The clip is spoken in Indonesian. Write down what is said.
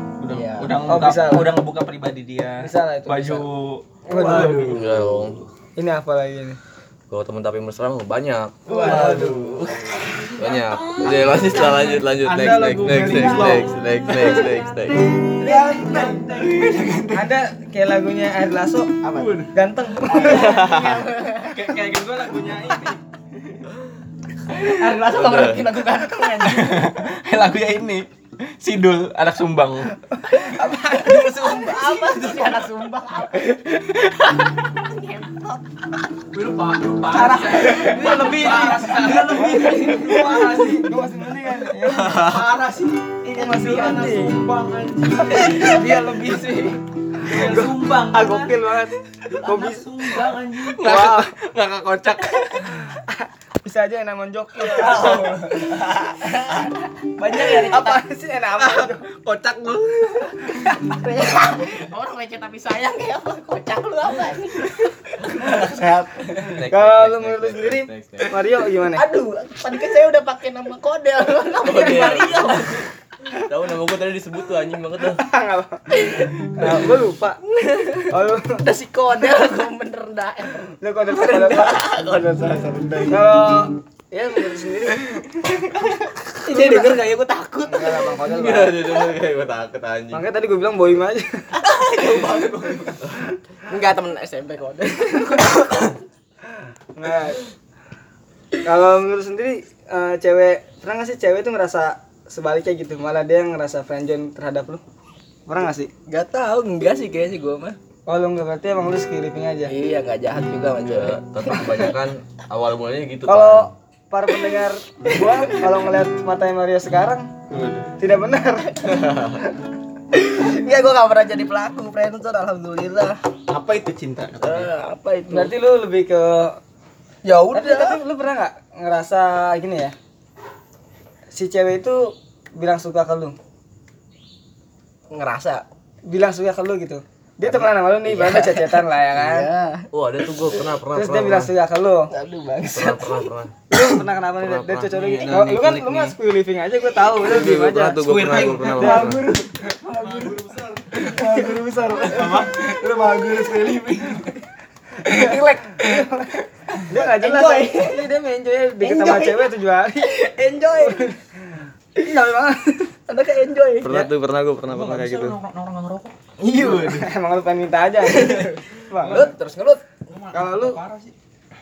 Udah Iya. udah Oh, ngebuka, bisa. udah ngebuka pribadi dia. Bisa lah itu, Baju. Waduh. enggak dong. Ini apa lagi nih kalau temen tapi mesra mah banyak banyak. Udah lanjut lah lanjut lanjut. Next next next next next next next next next. Ada kayak lagunya Air Lasso apa? Ganteng kayak kayak gitu gue lagunya ini Ari Lasso gak lagu kantong lagunya ini Sidul anak Sumbang. Apa anak Sumbang? Apa sih anak Sumbang? Ngentot. Gue lupa, lupa. Parah. Gue lebih gue lebih parah sih. Gue masih mendingan. Parah sih. Ini masih anak Sumbang anjing. Dia lebih sih sumbang Ah, gokil banget. Kok bisa, sumbang anjing. Nggak kocak bisa aja enak monjok. Banyak ya Apa sih enak apa? kocak lu orang receh tapi sayang ya kocak lu apa ini? Sehat. Kalau menurut sendiri. Mario gimana? Aduh, tadi kan saya udah pakai nama kode. Nama. Mario. Tahu nama gue tadi disebut tuh anjing banget tuh. Nah, gue lupa. Udah si kode gue bener dah. lu kode kode kode Kalau ya menurut lu sendiri Dia denger kayak gue takut. enggak lah bang kode Enggak, denger kayak gue takut anjing. Makanya tadi gue bilang boim aja. Enggak temen SMP kode. Nah, kalau menurut sendiri eh, cewek pernah nggak sih cewek tuh ngerasa sebaliknya gitu? Malah dia yang ngerasa friendzone terhadap lu pernah nggak sih Gak tahu, enggak sih kayaknya sih gue mah. oh lu nggak berarti emang lu skill living aja Iya, enggak jahat juga sama Ya, cewek. tapi kebanyakan awal mulanya gitu kalau para pendengar gua kalau ngeliat matanya Mario sekarang tidak benar Enggak, gue gak pernah jadi pelaku friendzone alhamdulillah. apa itu cinta Eh, apa itu? berarti lu lebih ke ya tapi, tapi lu pernah nggak ngerasa gini ya si cewek itu bilang suka ke lu ngerasa. bilang suka ke lu gitu. Dia temenan sama lu nih baru cecetan lah ya kan? Iya. Oh, ada tuh gue pernah pernah terus dia pernah. bilang suka ke lu. Aduh, bangsa. pernah pernah pernah. lu pernah kenapa nih? Dia cocok lu gitu Oh, lu kan lu mah skill living aja gue tahu. Lu diem Gue aja. pernah tuh, gue pernah, gue. Maha guru Maha guru besar. Maha guru besar. Apa? Lu maha guru skill living. Relax. dia nggak jelas Enjoy. Iya, dia main enjoy deket sama cewek tujuh hari. Enjoy. Iya banget Anda kayak enjoy. Pernah tuh, pernah gue pernah pernah kayak gitu. iya emang lu pengen minta aja Bang, Ngelut terus ngelut. kalau lu